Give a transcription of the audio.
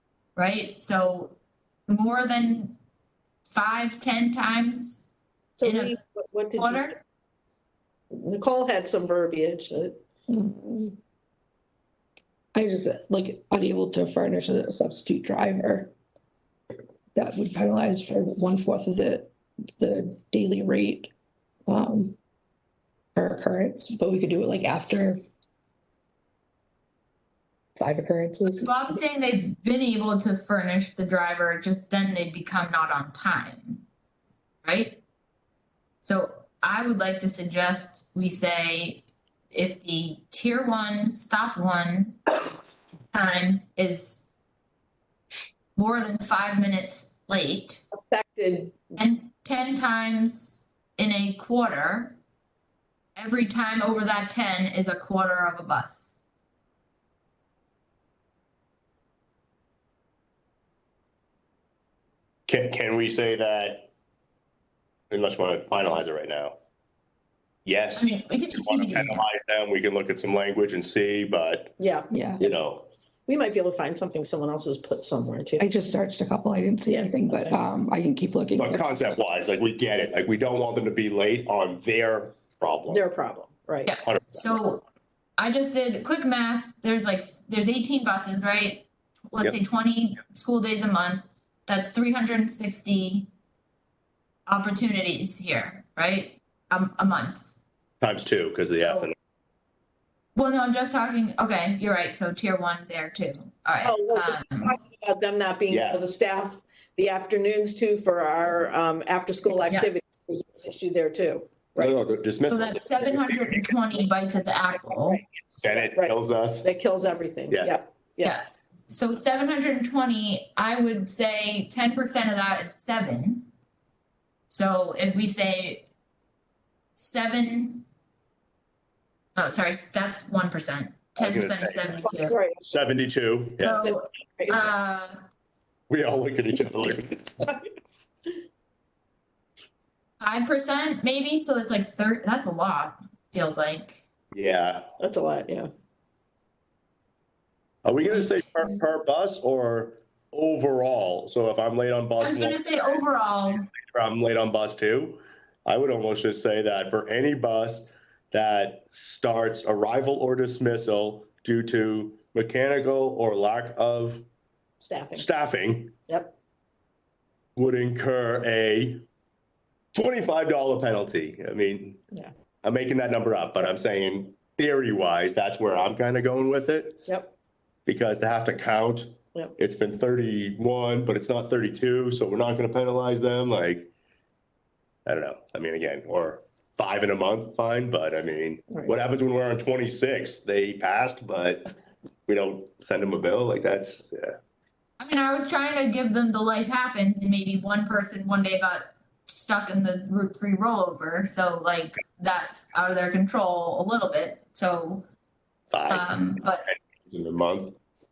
right? So more than five, ten times So In a Lee, what- what did you, quarter? Nicole had some verbiage that, I just, like, unable to furnish a substitute driver. That would penalize for one fourth of the, the daily rate. Um, per occurrence, but we could do it like after. Five occurrences. Bob's saying they've been able to furnish the driver, just then they become not on time, right? So I would like to suggest we say if the tier one, stop one time is more than five minutes late, affected and ten times in a quarter, every time over that ten is a quarter of a bus. Can, can we say that, unless you want to finalize it right now? Yes, I if mean, we could you want to continue. to- penalize them, we can look at some language and see, but, yeah, Yeah, you know, we might be able to find something someone else has put somewhere too. I just searched a couple, I didn't see Yeah, anything, but, okay. um, I can keep looking. but concept wise, like, we get it, like, we don't want them to be late on their problem. Their problem, right? Yeah. So I just did quick math. There's like, there's eighteen buses, right? Let's say twenty school days a month. That's three hundred and sixty opportunities here, right? Um, a month. Times two, because of the F and Well, no, I'm just talking, okay, you're right. So tier one there too. All right. Oh, well, um, Talking About them not being, Yeah. for the staff, the afternoons too, for our um, after-school activities, there's an issue there too. No, no, dismissal. So that's seven hundred and twenty bites at the apple. Then it Right. kills us. That kills everything, Yeah. yeah. Yeah, so seven hundred and twenty, I would say ten percent of that is seven. So if we say seven, oh, sorry, that's one percent, I ten was gonna percent is say. seventy-two. Right, Seventy-two, yeah, So, right. uh, we all look at each other like, five percent maybe, so it's like thir- that's a lot, feels like. yeah. That's a lot, yeah. Are we gonna say per, per bus or overall? So if I'm late on bus. I was one- gonna say overall, or I'm late on bus two, I would almost just say that for any bus that starts arrival or dismissal due to mechanical or lack of Staffing, staffing yep. would incur a twenty-five dollar penalty. I mean, Yeah. I'm making that number up, but I'm saying theory-wise, that's where I'm kind of going with it Yep, because they have to count. Yep. It's been thirty-one, but it's not thirty-two, so we're not gonna penalize them, like, I don't know, I mean, again, or five in a month, fine, but I mean, Right. what happens when we're on twenty-six? They passed, but we don't send them a bill, like, that's, yeah. I mean, I was trying to give them the life happens and maybe one person one day got stuck in the Route Three rollover, so like that's out of their control a little bit. So, five um, but in a month